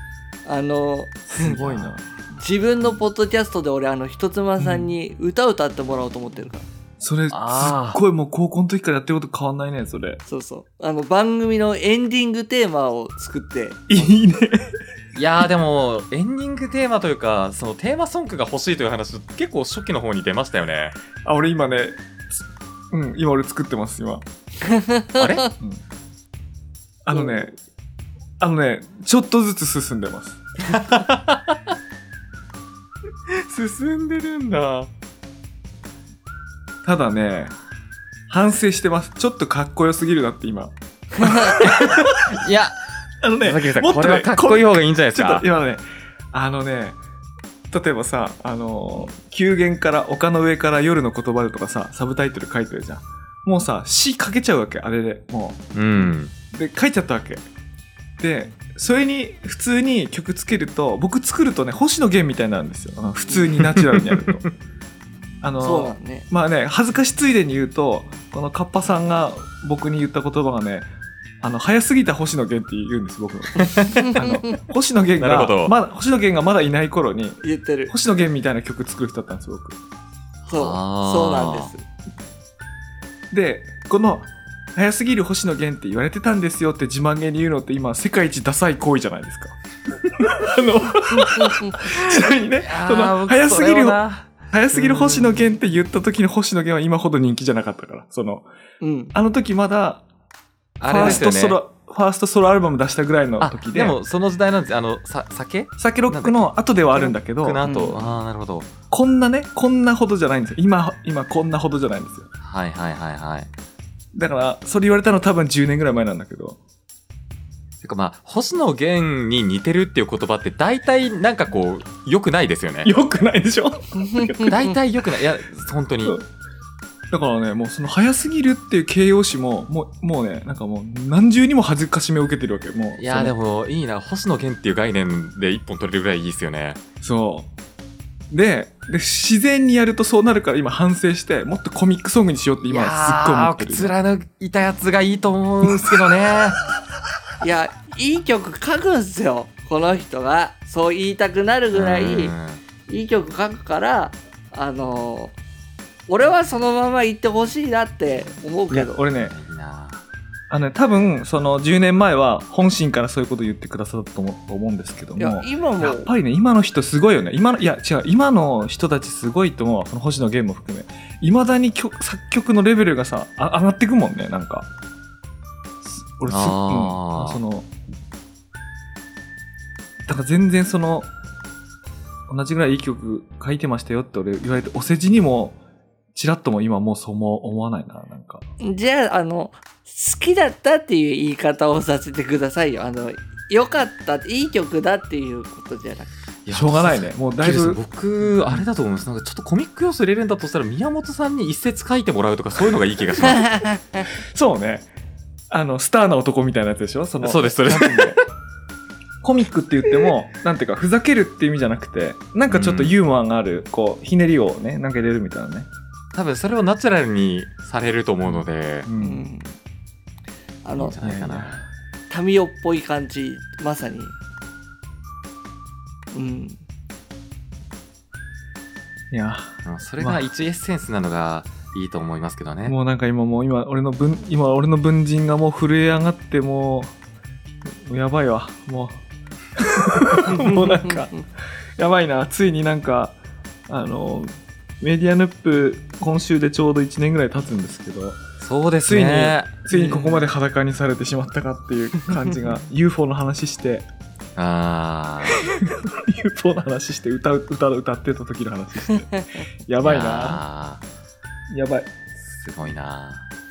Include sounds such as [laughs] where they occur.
あのすごいな。自分のポッドキャストで俺あの人妻さんに歌歌ってもらおうと思ってるから、それ、すっあーごいもう高校の時からやってること変わんないね、それ。そうそうあの番組のエンディングテーマを作っていいね。いやーでもエンディングテーマというかそのテーマソングが欲しいという話結構初期の方に出ましたよ [laughs] ねあ、俺今ね、つうん、今俺作ってます、今。 [laughs] あれあのね、あのね、ちょっとずつ進んでます。 [laughs] 進んでるんだただね、反省してます。ちょっとかっこよすぎるなって今。 [laughs] いやあのね、佐々木さんもっことれはね、かっこいい方がいいんじゃないですちょっかと今ね、あのね、例えばさ、あのー、急弦から丘の上から夜の言葉でとかさ、サブタイトル書いてるじゃん。もうさ、詩書けちゃうわけ、あれで。もうんう。で、書いちゃったわけ。で、それに、普通に曲つけると、僕作るとね、星野源みたいになるんですよ。あの普通にナチュラルにや [laughs] ると。あのーそうなんねまあね、恥ずかしついでに言うと、このカッパさんが僕に言った言葉がね、あの、早すぎた星野源って言うんです、僕の。あの星野源なるが、ほどまだ、星野源がまだいない頃に、 [laughs] 言ってる星野源みたいな曲作る人だったんです、僕。そうあーそうなんですで、この、早すぎる星野源って言われてたんですよって自慢げに言うのって今、世界一ダサい行為じゃないです [laughs] か。あの、 [laughs] ちなみにね、その、早すぎる、早すぎる星野源って言った時の星野源は今ほど人気じゃなかったから、その、うんあの時まだ、あフれァーでスすトよソねロ、ファーストソロアルバム出したぐらいのあ時で、でもその時代なんですあのさ酒酒ロックの後ではあるんだけどの、後、うんああなるほどこんなね、こんなほどじゃないんですよ。今、今こんなほどじゃないんですよ。はいはいはいはいだから、それ言われたの多分10年ぐらい前なんだけど、てかまあ星野源に似てるっていう言葉って大体なんかこう良くないですよね [laughs] よくないで [laughs] しょ大体良くないいや本当にそうだからね、もうその早すぎるっていう形容詞も、もう、もうね、なんかもう何重にも恥ずかしめを受けてるわけ。もう、いやーでそのもいいな星野源っていう概念で一本取れるぐらいいいですよねそう。で、で、自然にやるとそうなるから今反省して、もっとコミックソングにしようって今すっごい思ってる。いやー貫いたやつがいいと思うんですけどねいやいい曲書くんすよこの人がそう言いたくなるぐらいうんいい曲書くからあの俺はそのまま言ってほしいなって思ういけやど俺ね、いいなあのね、多分その10年前は本心からそういうことを言ってくださったと思と思うんですけどもいやや今もっぱりね今の人すごいよね今のいや違う今の人たちすごいと思うその星野源も含めいまだに曲作曲のレベルがさあ上がってくもんねなんかす俺す、うん、あーそのだから全然その同じぐらいいい曲書いてましたよって俺言われてお世辞にもちらっとも今もうそうも思わないななんかじゃあ、あの、好きだったっていう言い方をさせてくださいよ。あの、良かった、いい曲だっていうことじゃなくて。いやしょうがないねもうだいぶ僕あれだと思いますなんかちょっとコミック要素入れるんだとしたら宮本さんに一節書いてもらうとかそういうのがいい気がしますそうね。あの、スターな男みたいなやつでしょそのそうですそうですなんていうんだろうコミックって言っても、なんていうか、ふざけるって意味じゃなくて、なんかちょっとユーモアがある、こう、ひねりをね、なんか入れるみたいなね。 [laughs] 多分それをナチュラルにされると思うのでう。うんん。あいいんのじ、ゃないかいなやいや民謡っぽい感じ、まさに。うん。いや、うんそれが一エッセンスなのがいいと思いますけどねもうなんか今もう、今、俺の分、今、俺の文人がもう震え上がって、もう、もうやばいわ、もう。もうなん [laughs] か、やばいな、ついになんか、あの、メディアヌップ、今週でちょうど1年ぐらい経つんですけど、そうですついにね。ついにここまで裸にされてしまったかっていう感じが UFO の話してあ UFO の話して歌う歌歌ってた時の話してやあ。ばいいなやーやばいすごいな。